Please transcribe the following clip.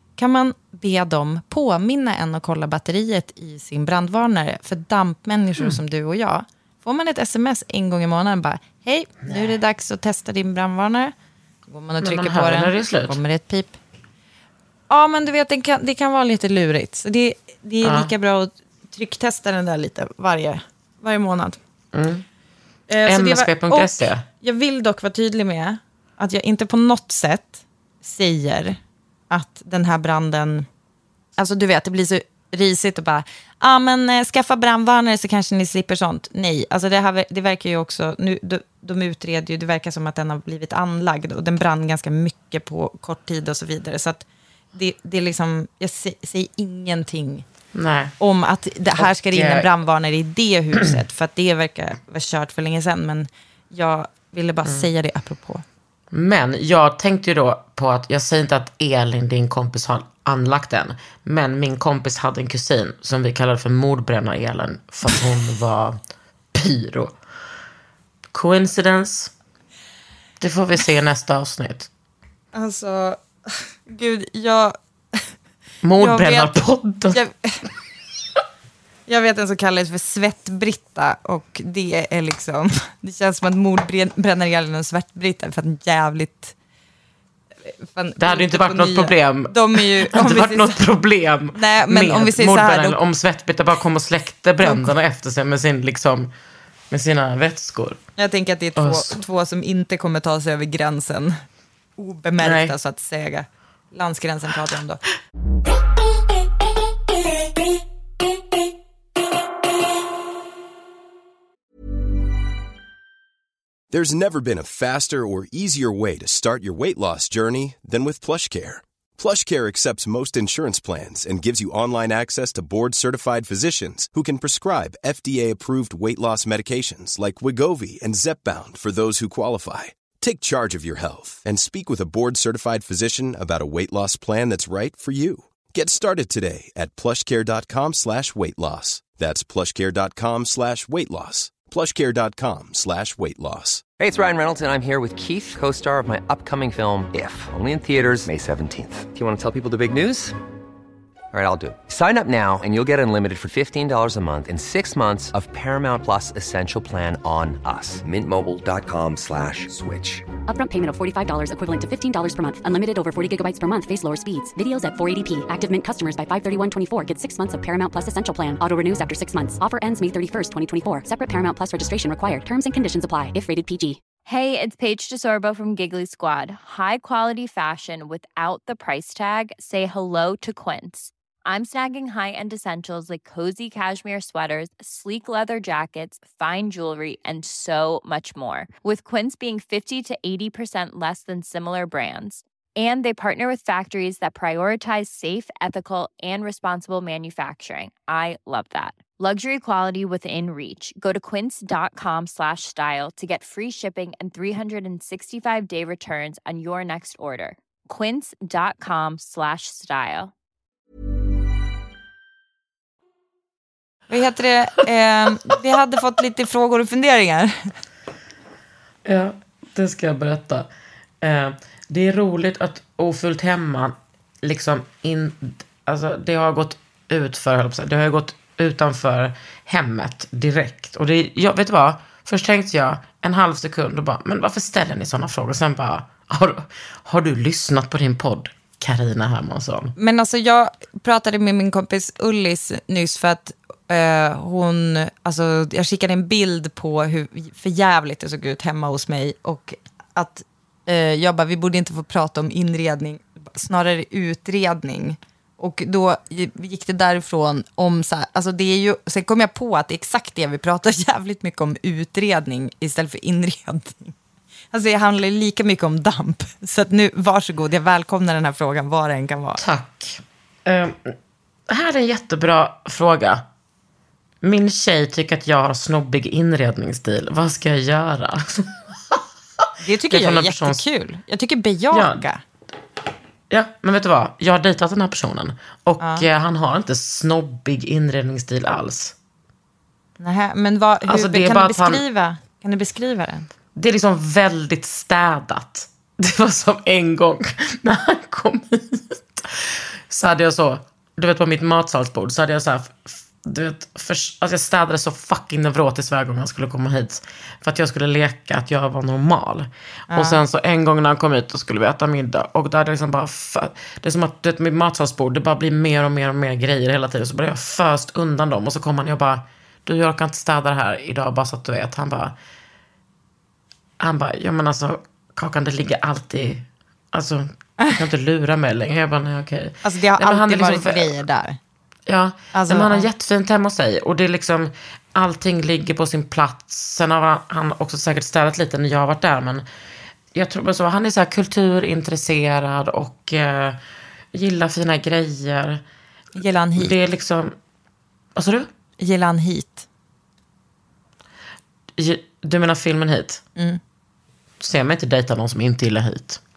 kan man be dem påminna en att kolla batteriet i sin brandvarnare. För dampmänniskor som du och jag, får man ett sms en gång i månaden bara, hej, nu är det dags att testa din brandvarnare. Går man och Men trycker man på den, det slut. kommer det ett pip. Ja, men du vet, det kan, det kan vara lite lurigt. Så det, det är Ja. lika bra att trycktesta den där lite varje, varje månad. Mm. Eh, MSB.se. Jag vill dock vara tydlig med att jag inte på något sätt säger att den här branden... Alltså du vet, det blir så risigt och bara, ah, men eh, skaffa brandvarnare så kanske ni slipper sånt. Nej, alltså det, här, det verkar ju också, nu, de, de utreder ju, det verkar som att den har blivit anlagd och den brann ganska mycket på kort tid och så vidare. Så att det, det är liksom, jag sä- säger ingenting Nej. om att det här ska det in en brandvarnare i det huset, för att det verkar vara kört för länge sedan. Men jag ville bara Mm. säga det apropå. Men jag tänkte ju då på att, jag säger inte att Elin, din kompis, har anlagt den. Men min kompis hade en kusin som vi kallade för mordbrännar-Elin. För att hon var pyro. Coincidence? Det får vi se i nästa avsnitt. Alltså, gud, jag... Mordbrännarpodden. Jag, vet en som kallas för Svettbritta och det är liksom... Det känns som att mordbränner Elin och Svettbritta för att en jävligt fan, Det hade ju inte varit något problem. De är ju, Det hade inte varit något så- problem Nej, men om vi säger så här, då- om Svettbitar bara kom och släckte bränderna efter sig med, sin, liksom, med sina vätskor. Jag tänker att det är två, två som inte kommer ta sig över gränsen obemärkta Nej. så att säga. Landsgränsen pratar jag om då. There's never been a faster or easier way to start your weight loss journey than with PlushCare. PlushCare accepts most insurance plans and gives you online access to board-certified physicians who can prescribe FDA-approved weight loss medications like Wigovi and Zepbound for those who qualify. Take charge of your health and speak with a board-certified physician about a weight loss plan that's right for you. Get started today at plushcare.com slash weight loss. That's plushcare.com slash weight loss. plushcare.com slash weight loss. Hey, it's Ryan Reynolds, and I'm here with Keith, co star of my upcoming film, If, only in theaters, May 17th. Do you want to tell people the big news? All right, I'll do it. Sign up now and you'll get unlimited for $15 a month in six months of Paramount Plus Essential Plan on us. Mintmobile.com slash switch. Upfront payment of $45 equivalent to $15 per month. Unlimited over 40 gigabytes per month. Face lower speeds. Videos at 480p. Active Mint customers by 531.24 get six months of Paramount Plus Essential Plan. Auto renews after six months. Offer ends May 31st, 2024. Separate Paramount Plus registration required. Terms and conditions apply if rated PG. Hey, it's Paige DeSorbo from Giggly Squad. High quality fashion without the price tag. Say hello to Quince. I'm snagging high-end essentials like cozy cashmere sweaters, sleek leather jackets, fine jewelry, and so much more. With Quince being 50 to 80% less than similar brands. And they partner with factories that prioritize safe, ethical, and responsible manufacturing. I love that. Luxury quality within reach. Go to quince.com slash style to get free shipping and 365 day returns on your next order. Quince.com slash style. Vad heter det? Eh, vi hade fått lite frågor och funderingar. Ja, det ska jag berätta. Eh, det är roligt att Ofullt hemma, liksom in, alltså det har gått ut för, det har ju gått utanför hemmet direkt. Och det, jag, vet du vad? Först tänkte jag en halv sekund och bara, men varför ställer ni sådana frågor? Sen bara, har, har du lyssnat på din podd, Karina Hermansson? Men alltså jag pratade med min kompis Ullis nyss för att eh, hon, alltså jag skickade en bild på hur förjävligt det såg ut hemma hos mig och att eh, jag bara, vi borde inte få prata om inredning, snarare utredning. Och då gick det därifrån om så här, alltså det är ju, sen kom jag på att det är exakt det vi pratar jävligt mycket om utredning istället för inredning. Alltså det handlar lika mycket om damp. Så att nu, varsågod, jag välkomnar den här frågan, vad det än kan vara. Tack. Um, här är en jättebra fråga. Min tjej tycker att jag har snobbig inredningsstil. Vad ska jag göra? Det tycker Det är jag är jättekul. Jag tycker bejaka. Ja, men vet du vad? Jag har dejtat den här personen. Och eh, han har inte snobbig inredningsstil alls. Nähä, men vad, hur, Alltså, kan, du att han- beskriva, kan du beskriva den? Det är liksom väldigt städat. Det var som en gång när han kom hit. Så hade jag så, du vet på mitt matsalsbord så hade jag så här, du vet, för, alltså jag städade så fucking nevrotiskt varje gång han skulle komma hit. För att jag skulle leka att jag var normal. Och sen så en gång när han kom hit och skulle vi äta middag. Och hade jag liksom bara, för, det är som att du vet, mitt matsalsbord, det bara blir mer och mer och mer grejer hela tiden. Så började jag föst undan dem. Och så kom han och jag bara, du jag kan inte städa det här idag bara så att du vet. Han bara, han bara, ja men alltså Kakan det ligger alltid, alltså du kan inte lura mig längre. Jag bara, nej okej. Alltså det har Nej, alltid liksom varit för- grejer där. Ja, Alltså, men han har jättefint hemma hos sig. Och det är liksom, allting ligger på sin plats. Sen har han också säkert städat lite när jag har varit där. Men jag tror bara så, han är så här kulturintresserad och eh, gillar fina grejer. Gillar han hit? Det är liksom, vad sa du? Gillar han hit? Du menar filmen hit? Mm. Ser mig inte dejta någon som inte gillar hit.